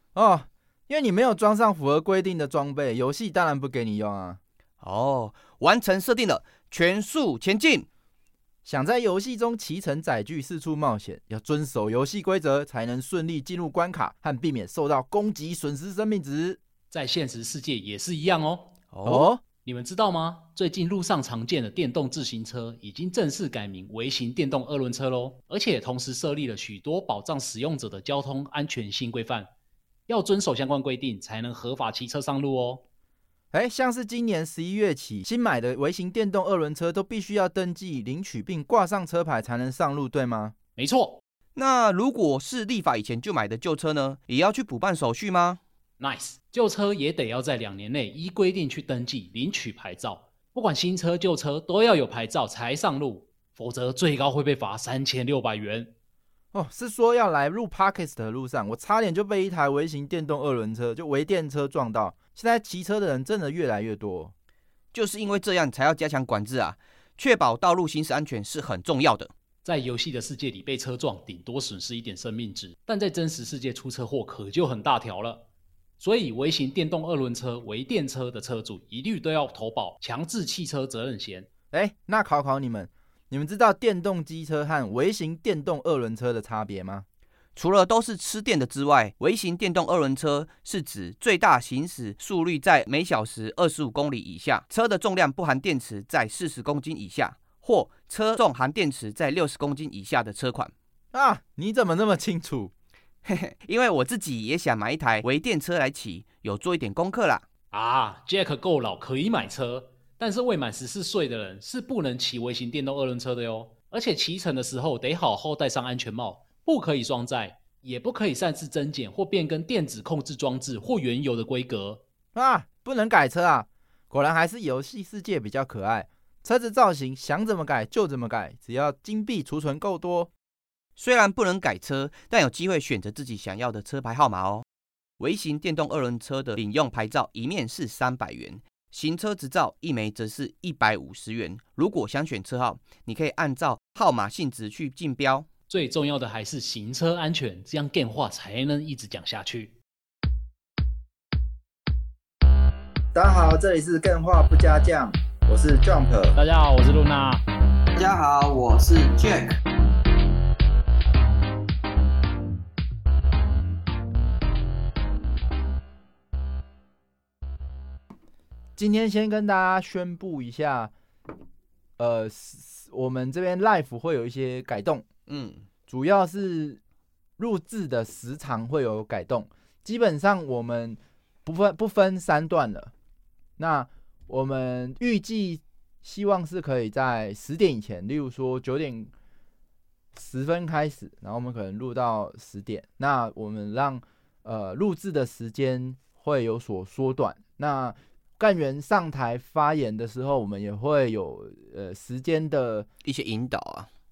哦，因为你没有装上符合规定的装备，游戏当然不给你用啊。哦，完成设定了，全速前进。想在游戏中骑乘载具四处冒险，要遵守游戏规则才能顺利进入关卡和避免受到攻击损失生命值。在现实世界也是一样哦。哦，你们知道吗？最近路上常见的电动自行车已经正式改名微型电动二轮车喽，而且同时设立了许多保障使用者的交通安全新规范，要遵守相关规定才能合法骑车上路哦。哎，像是今年十一月起，新买的微型电动二轮车都必须要登记领取并挂上车牌才能上路，对吗？没错那如果是立法以前就买的旧车呢，也要去补办手续吗？ ，nice，旧车也得要在两年内依规定去登记领取牌照，不管新车旧车都要有牌照才上路，否则最高会被罚三千六百元。哦，是说要来录 Parkes 的路上，我差点就被一台微型电动二轮车就微电车撞到。现在骑车的人真的越来越多。就是因为这样才要加强管制啊，确保道路行驶安全是很重要的。在游戏的世界里被车撞，顶多损失一点生命值，但在真实世界出车祸可就很大条了。所以，微型电动二轮车、微电车的车主一律都要投保强制汽车责任险。哎，那考考你们，你们知道电动机车和微型电动二轮车的差别吗？除了都是吃电的之外，微型电动二轮车是指最大行驶速率在每小时二十五公里以下，车的重量不含电池在四十公斤以下，或车重含电池在六十公斤以下的车款。 啊，你怎么那么清楚？嘿嘿，因为我自己也想买一台微电车来骑，有做一点功课啦。啊，Jack 够老可以买车，但是未满十四岁的人是不能骑微型电动二轮车的哟。而且骑乘的时候得好好戴上安全帽，不可以双载，也不可以擅自增减或变更电子控制装置或原油的规格。啊，不能改车啊！果然还是游戏世界比较可爱。车子造型想怎么改就怎么改，只要金币储存够多。虽然不能改车，但有机会选择自己想要的车牌号码哦。微型电动二轮车的领用牌照一面是三百元，行车执照一枚则是一百五十元。如果想选车号，你可以按照号码性质去竞标。最重要的还是行车安全，这样电话才能一直讲下去。大家好，这里是更画不加酱，我是 Jump。大家好，我是露娜。大家好，我是 Jack。今天先跟大家宣布一下，呃，是我们这边 Life 会有一些改动，嗯，主要是录制的时长会有改动，基本上我们不分不分三段了。那我们预计希望是可以在十点以前，例如说九点十分开始，然后我们可能录到十点。那我们让呃录制的时间会有所缩短。那干员上台发言的时候，我们也会有呃时间的一些引导啊，